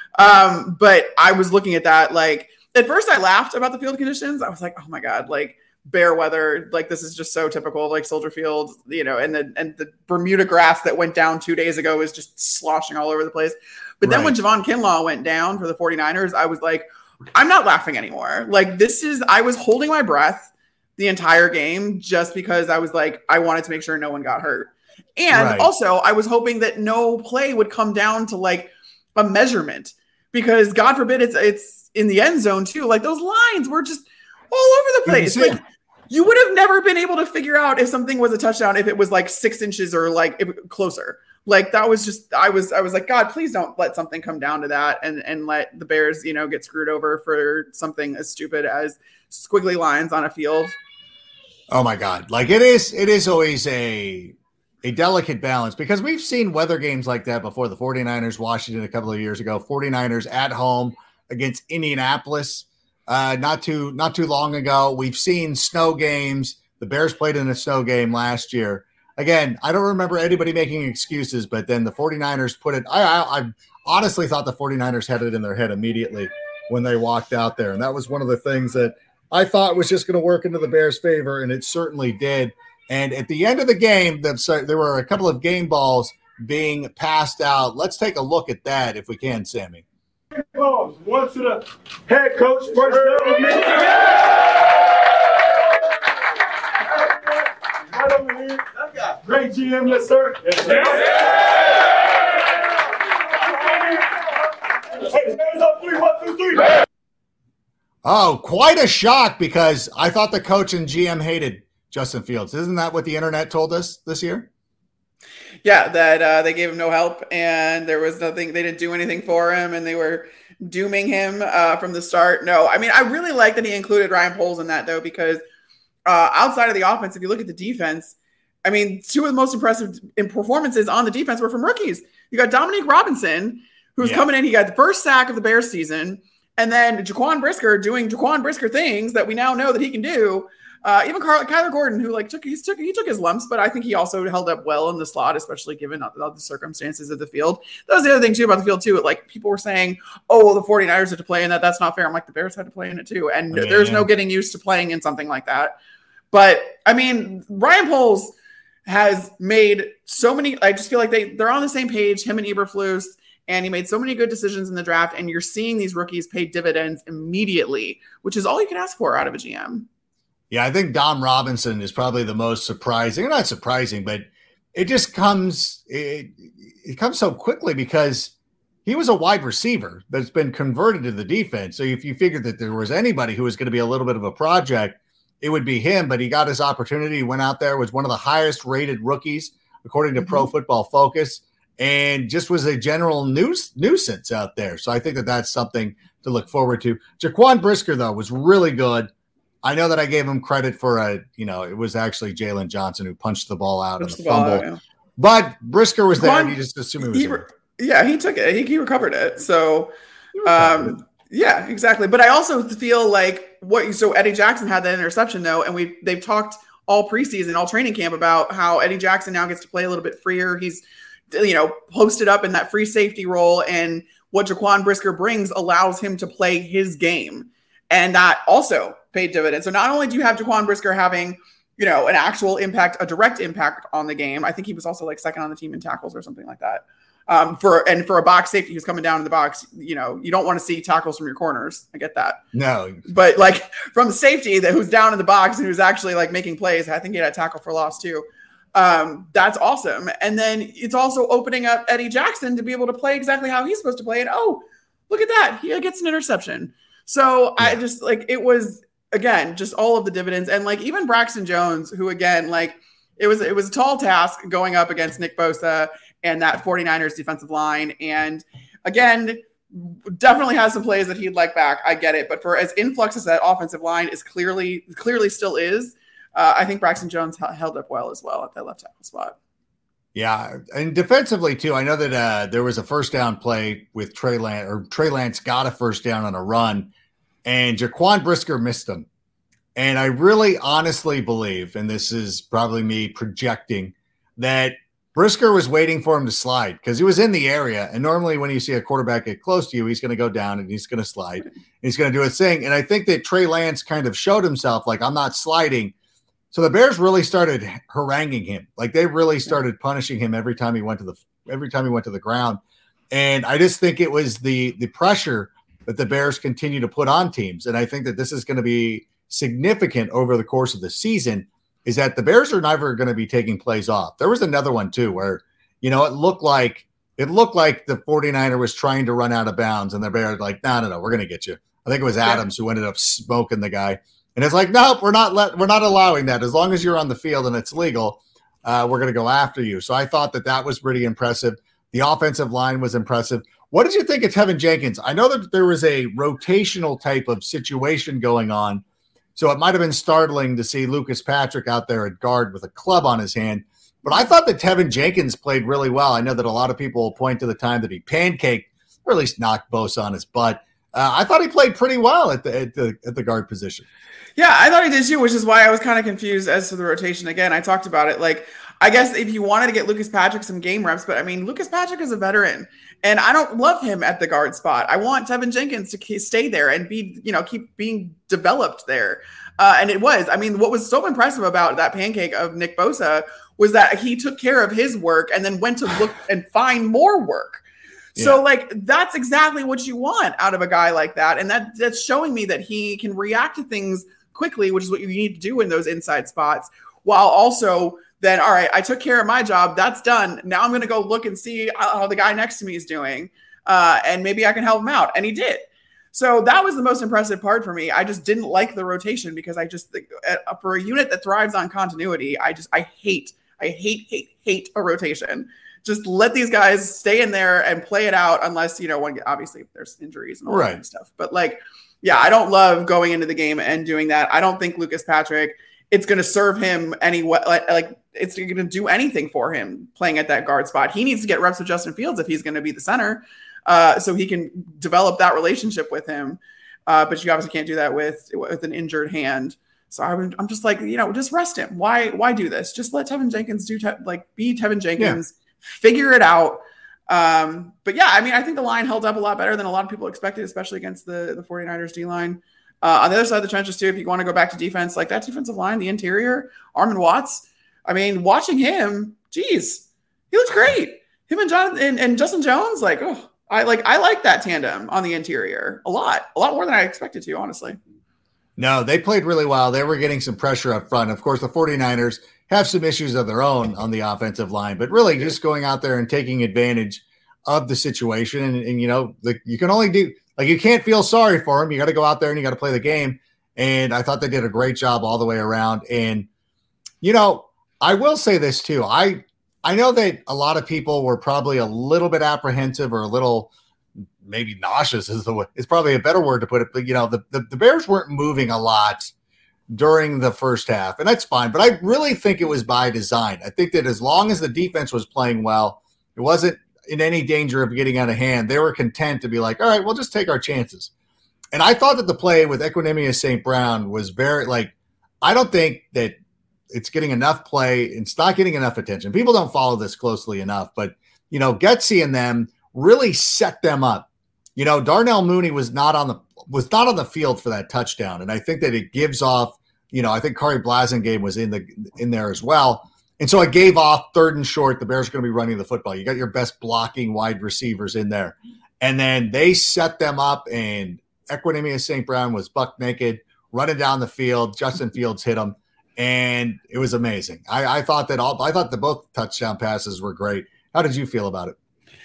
Um, but I was looking at that like at first I laughed about the field conditions. I was like, oh my God, like bear weather. Like this is just so typical, like Soldier Field, you know, and the and the Bermuda grass that went down two days ago is just sloshing all over the place. But right. then when Javon Kinlaw went down for the 49ers, I was like, I'm not laughing anymore. Like this is I was holding my breath the entire game just because I was like, I wanted to make sure no one got hurt. And right. also I was hoping that no play would come down to like a measurement because God forbid it's it's in the end zone too. Like those lines were just all over the place. Like you would have never been able to figure out if something was a touchdown if it was like six inches or like closer. Like that was just I was I was like God, please don't let something come down to that and and let the Bears you know get screwed over for something as stupid as squiggly lines on a field. Oh my God! Like it is it is always a a delicate balance because we've seen weather games like that before. The 49ers, Washington, a couple of years ago. 49ers at home against Indianapolis uh, not too not too long ago. We've seen snow games. The Bears played in a snow game last year. Again, I don't remember anybody making excuses, but then the 49ers put it. I, I, I honestly thought the 49ers had it in their head immediately when they walked out there. And that was one of the things that I thought it was just going to work into the Bears' favor, and it certainly did. And at the end of the game, there were a couple of game balls being passed out. Let's take a look at that if we can, Sammy. Balls. One to the head coach, first down. Right over here. Great GM, yes, sir. Yes, sir. Hey, hands up, three, one, two, three. Oh, quite a shock because I thought the coach and GM hated Justin Fields. Isn't that what the internet told us this year? yeah, that uh, they gave him no help and there was nothing, they didn't do anything for him and they were dooming him uh, from the start. No, I mean, I really like that he included Ryan Poles in that though, because uh, outside of the offense, if you look at the defense, I mean, two of the most impressive performances on the defense were from rookies. You got Dominique Robinson, who's yeah. coming in, he got the first sack of the Bears season. And then Jaquan Brisker doing Jaquan Brisker things that we now know that he can do. Uh, even Carl, Kyler Gordon, who like took he took he took his lumps, but I think he also held up well in the slot, especially given all the circumstances of the field. That was the other thing too about the field too. Like people were saying, "Oh, well, the 49ers had to play in that. That's not fair." I'm like, the Bears had to play in it too, and yeah, there's yeah. no getting used to playing in something like that. But I mean, Ryan Poles has made so many. I just feel like they they're on the same page. Him and Eberflus and he made so many good decisions in the draft. And you're seeing these rookies pay dividends immediately, which is all you can ask for out of a GM. Yeah, I think Dom Robinson is probably the most surprising. Not surprising, but it just comes it, it comes so quickly because he was a wide receiver that's been converted to the defense. So if you figured that there was anybody who was going to be a little bit of a project, it would be him. But he got his opportunity. Went out there, was one of the highest rated rookies according to mm-hmm. Pro Football Focus, and just was a general nuis- nuisance out there. So I think that that's something to look forward to. Jaquan Brisker though was really good. I know that I gave him credit for a, you know, it was actually Jaylon Johnson who punched the ball out punched of the, the fumble. Out, yeah. But Brisker was there, and he just assume he was. He re- yeah, he took it. He, he recovered it. So, um, yeah, exactly. But I also feel like what. So Eddie Jackson had that interception though, and we they've talked all preseason, all training camp about how Eddie Jackson now gets to play a little bit freer. He's, you know, posted up in that free safety role, and what Jaquan Brisker brings allows him to play his game, and that also paid dividends. So not only do you have Jaquan Brisker having, you know, an actual impact, a direct impact on the game. I think he was also like second on the team in tackles or something like that. Um, for and for a box safety who's coming down in the box, you know, you don't want to see tackles from your corners. I get that. No, but like from the safety that who's down in the box and who's actually like making plays, I think he had a tackle for loss too. Um, that's awesome. And then it's also opening up Eddie Jackson to be able to play exactly how he's supposed to play. And oh, look at that, he gets an interception. So. I just like it was again just all of the dividends and like even Braxton Jones, who again like it was it was a tall task going up against Nick Bosa and that 49ers defensive line. And again, definitely has some plays that he'd like back. I get it. But for as influx as that offensive line is clearly, clearly still is, uh, I think Braxton Jones held up well as well at that left tackle spot. Yeah, and defensively too. I know that uh, there was a first down play with Trey Lance, or Trey Lance got a first down on a run, and Jaquan Brisker missed him. And I really honestly believe, and this is probably me projecting, that Brisker was waiting for him to slide because he was in the area. And normally, when you see a quarterback get close to you, he's going to go down and he's going to slide. And he's going to do his thing. And I think that Trey Lance kind of showed himself like, I'm not sliding. So the Bears really started haranguing him. Like they really started punishing him every time he went to the every time he went to the ground. And I just think it was the the pressure that the Bears continue to put on teams. And I think that this is going to be significant over the course of the season is that the Bears are never going to be taking plays off. There was another one too where, you know, it looked like it looked like the 49er was trying to run out of bounds and the Bears like, no, no, no, we're going to get you. I think it was Adams who ended up smoking the guy. And it's like, nope, we're not let, we're not allowing that. As long as you're on the field and it's legal, uh, we're going to go after you. So I thought that that was pretty impressive. The offensive line was impressive. What did you think of Teven Jenkins? I know that there was a rotational type of situation going on so it might have been startling to see Lucas Patrick out there at guard with a club on his hand. But I thought that Teven Jenkins played really well. I know that a lot of people will point to the time that he pancaked, or at least knocked Bosa on his butt. Uh, I thought he played pretty well at the, at the at the guard position. Yeah, I thought he did too, which is why I was kind of confused as to the rotation. Again, I talked about it. Like, I guess if you wanted to get Lucas Patrick some game reps, but I mean, Lucas Patrick is a veteran. And I don't love him at the guard spot. I want Teven Jenkins to stay there and be, you know, keep being developed there. Uh, and it was. I mean, what was so impressive about that pancake of Nick Bosa was that he took care of his work and then went to look and find more work. So, like, that's exactly what you want out of a guy like that. And that that's showing me that he can react to things quickly, which is what you need to do in those inside spots, while also then all right, I took care of my job. That's done. Now I'm going to go look and see how the guy next to me is doing, uh, and maybe I can help him out. And he did. So that was the most impressive part for me. I just didn't like the rotation because I just for a unit that thrives on continuity, I just I hate I hate hate hate a rotation. Just let these guys stay in there and play it out, unless you know one obviously there's injuries and all right. that kind of stuff. But like, yeah, I don't love going into the game and doing that. I don't think Lucas Patrick it's going to serve him anyway. Like, like it's going to do anything for him playing at that guard spot. He needs to get reps with Justin Fields if he's going to be the center, uh, so he can develop that relationship with him. Uh, but you obviously can't do that with with an injured hand. So I'm, I'm just like, you know, just rest him. Why why do this? Just let Teven Jenkins do te- like be Teven Jenkins, yeah. Figure it out. Um, but yeah, I mean, I think the line held up a lot better than a lot of people expected, especially against the the 49ers D line. Uh, on the other side of the trenches, too, if you want to go back to defense, like that defensive line, the interior, Armon Watts. I mean, watching him, geez, he looks great. Him and John and, and Justin Jones, like, oh, I like I like that tandem on the interior a lot, a lot more than I expected to, honestly. No, they played really well. They were getting some pressure up front. Of course, the 49ers have some issues of their own on the offensive line, but really just going out there and taking advantage of the situation. And, and you know, the, you can only do like you can't feel sorry for them. You got to go out there and you got to play the game. And I thought they did a great job all the way around. And you know, I will say this too. I I know that a lot of people were probably a little bit apprehensive or a little maybe nauseous is the is probably a better word to put it. But you know, the, the, the Bears weren't moving a lot during the first half, and that's fine. But I really think it was by design. I think that as long as the defense was playing well, it wasn't in any danger of getting out of hand. They were content to be like, all right, we'll just take our chances. And I thought that the play with Equanimeous St. Brown was very like, I don't think that it's getting enough play. It's not getting enough attention. People don't follow this closely enough, but you know, Getsy and them really set them up. You know, Darnell Mooney was not on the was not on the field for that touchdown, and I think that it gives off. You know, I think Khari Blasingame was in the in there as well. And so I gave off third and short. The Bears are going to be running the football. You got your best blocking wide receivers in there. And then they set them up, and Equanimeous St. Brown was buck naked, running down the field. Justin Fields hit him, and it was amazing. I, I thought that all I thought that both touchdown passes were great. How did you feel about it?